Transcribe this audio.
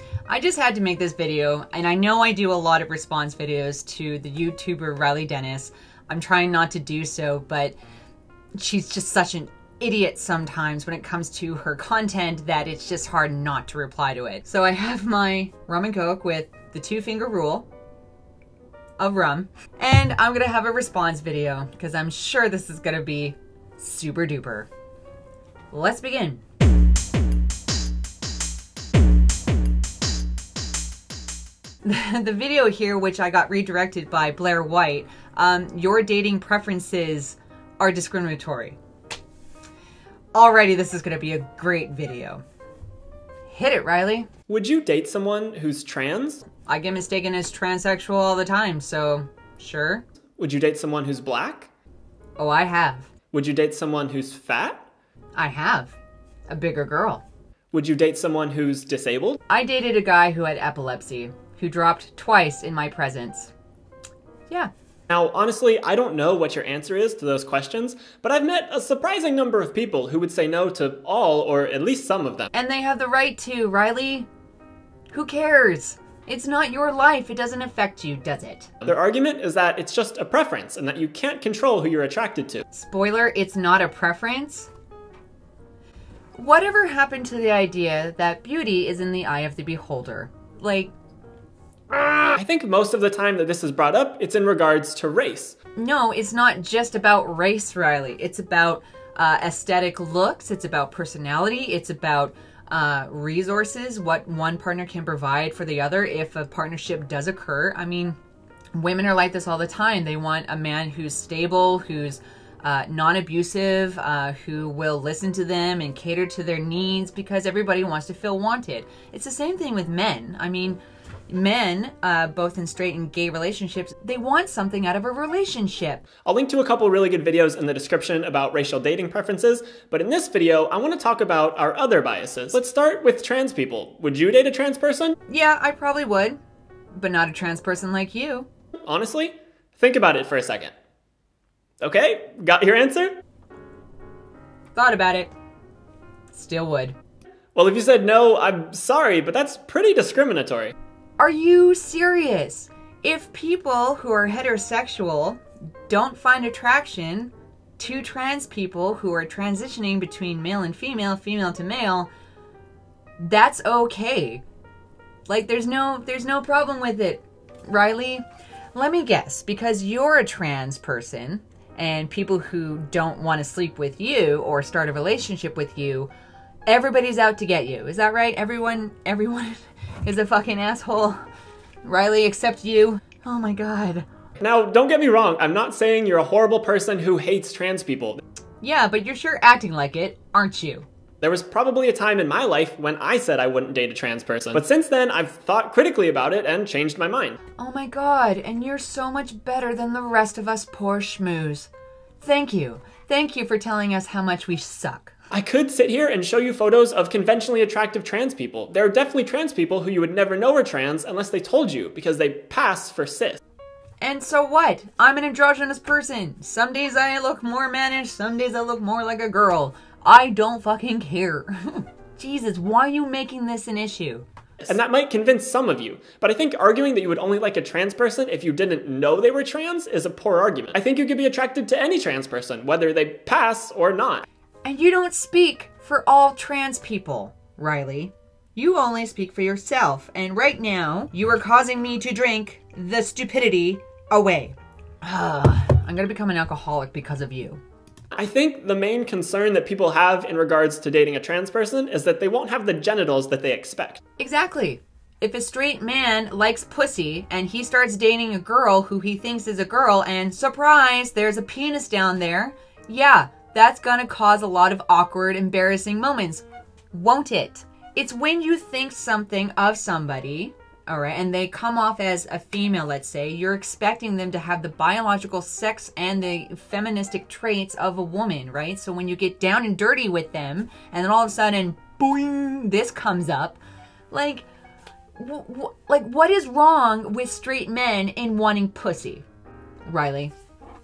I just had to make this video, and I know I do a lot of response videos to the YouTuber Riley Dennis. I'm trying not to do so, but she's just such an idiot sometimes when it comes to her content that it's just hard not to reply to it. So I have my rum and coke with the two finger rule of rum, and I'm gonna have a response video because I'm sure this is gonna be super duper. Let's begin. the video here, which I got redirected by Blair White, um, your dating preferences are discriminatory. Already, this is going to be a great video. Hit it, Riley. Would you date someone who's trans? I get mistaken as transsexual all the time, so sure. Would you date someone who's black? Oh, I have. Would you date someone who's fat? I have. A bigger girl. Would you date someone who's disabled? I dated a guy who had epilepsy, who dropped twice in my presence. Yeah. Now, honestly, I don't know what your answer is to those questions, but I've met a surprising number of people who would say no to all or at least some of them. And they have the right to, Riley. Who cares? It's not your life. It doesn't affect you, does it? Their argument is that it's just a preference and that you can't control who you're attracted to. Spoiler, it's not a preference. Whatever happened to the idea that beauty is in the eye of the beholder? Like, I think most of the time that this is brought up, it's in regards to race. no, it's not just about race, Riley. It's about uh, aesthetic looks, it's about personality, it's about uh, resources, what one partner can provide for the other if a partnership does occur. I mean, women are like this all the time. They want a man who's stable, who's uh, non abusive, uh, who will listen to them and cater to their needs because everybody wants to feel wanted. It's the same thing with men. I mean, men, uh, both in straight and gay relationships, they want something out of a relationship. I'll link to a couple really good videos in the description about racial dating preferences, but in this video, I want to talk about our other biases. Let's start with trans people. Would you date a trans person? Yeah, I probably would, but not a trans person like you. Honestly? Think about it for a second. Okay, got your answer? Thought about it. Still would. Well, if you said no, I'm sorry, but that's pretty discriminatory. Are you serious? If people who are heterosexual don't find attraction to trans people who are transitioning between male and female, female to male, that's okay. Like there's no there's no problem with it. Riley, let me guess, because you're a trans person and people who don't want to sleep with you or start a relationship with you, everybody's out to get you. Is that right? Everyone everyone is a fucking asshole. Riley, except you. Oh my god. Now, don't get me wrong, I'm not saying you're a horrible person who hates trans people. Yeah, but you're sure acting like it, aren't you? There was probably a time in my life when I said I wouldn't date a trans person, but since then I've thought critically about it and changed my mind. Oh my god, and you're so much better than the rest of us poor schmoos. Thank you. Thank you for telling us how much we suck. I could sit here and show you photos of conventionally attractive trans people. There are definitely trans people who you would never know are trans unless they told you, because they pass for cis. And so what? I'm an androgynous person. Some days I look more mannish, some days I look more like a girl. I don't fucking care. Jesus, why are you making this an issue? And that might convince some of you, but I think arguing that you would only like a trans person if you didn't know they were trans is a poor argument. I think you could be attracted to any trans person, whether they pass or not. And you don't speak for all trans people, Riley. You only speak for yourself, and right now, you are causing me to drink the stupidity away. I'm gonna become an alcoholic because of you. I think the main concern that people have in regards to dating a trans person is that they won't have the genitals that they expect. Exactly. If a straight man likes pussy and he starts dating a girl who he thinks is a girl, and surprise, there's a penis down there, yeah, that's gonna cause a lot of awkward, embarrassing moments, won't it? It's when you think something of somebody, all right, and they come off as a female, let's say, you're expecting them to have the biological sex and the feministic traits of a woman, right? So when you get down and dirty with them, and then all of a sudden, boing, this comes up, like, like what is wrong with straight men in wanting pussy, Riley?